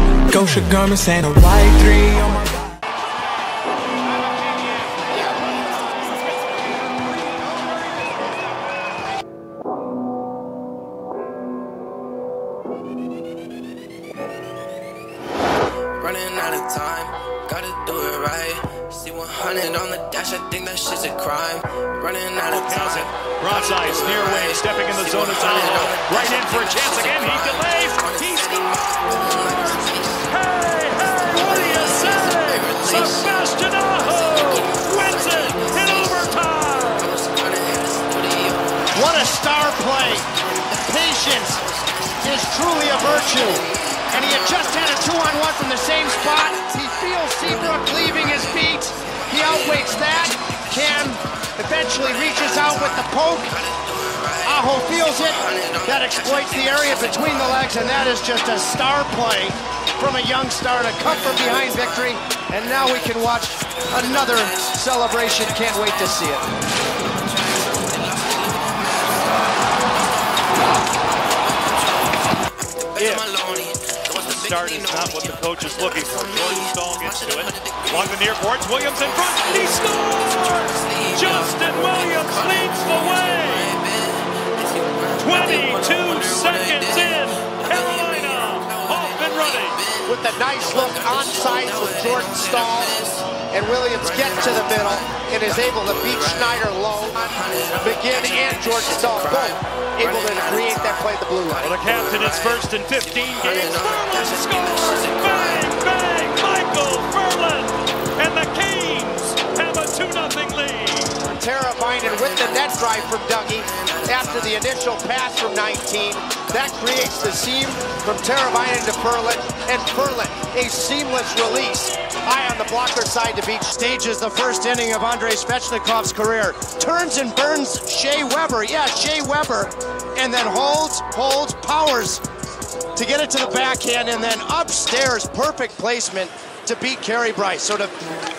Gosha garments and a white three on my Running out of time, gotta do it right. See 100 on the dash, I think that shit's a crime. Running out of time. Broadside, near wing, stepping in the zone of Tahoe. Right in for a chance again. He delays. He scores. Hey, hey, what do you say? Sebastian Aho wins it in overtime. What a star play. Patience is truly a virtue. And he had just had a two-on-one from the same spot. He feels Seabrook leaving his feet. He outweights that. Cam eventually reaches out with the poke. Aho feels it. That exploits the area between the legs, and that is just a star play from a young star to come from behind victory. And now we can watch another celebration. Can't wait to see it. The start is not what the coach is looking for. Jordan Staal gets to it. Along the near boards, Williams in front. He scores! Justin Williams leads the way. 22 seconds in. Carolina off and running. with a nice look onside from Jordan Staal. And Williams gets to the middle and is able to beat Schneider low. McGinn and Jordan Staal both able to create that play at the blue line. Well, the captain is first in 15 games. Ferland scores! Bang, bang! Michael Ferland! Bynum with the net drive from Dougie after the initial pass from 19. That creates the seam from Bynum to Ferland, and Ferland, a seamless release. High on the blocker side to beat stages the first inning of Andrei Svechnikov's career. Turns and burns Shea Weber. Yeah, Shea Weber. And then holds, holds, powers to get it to the backhand, and then upstairs, perfect placement to beat Carey Price. So to,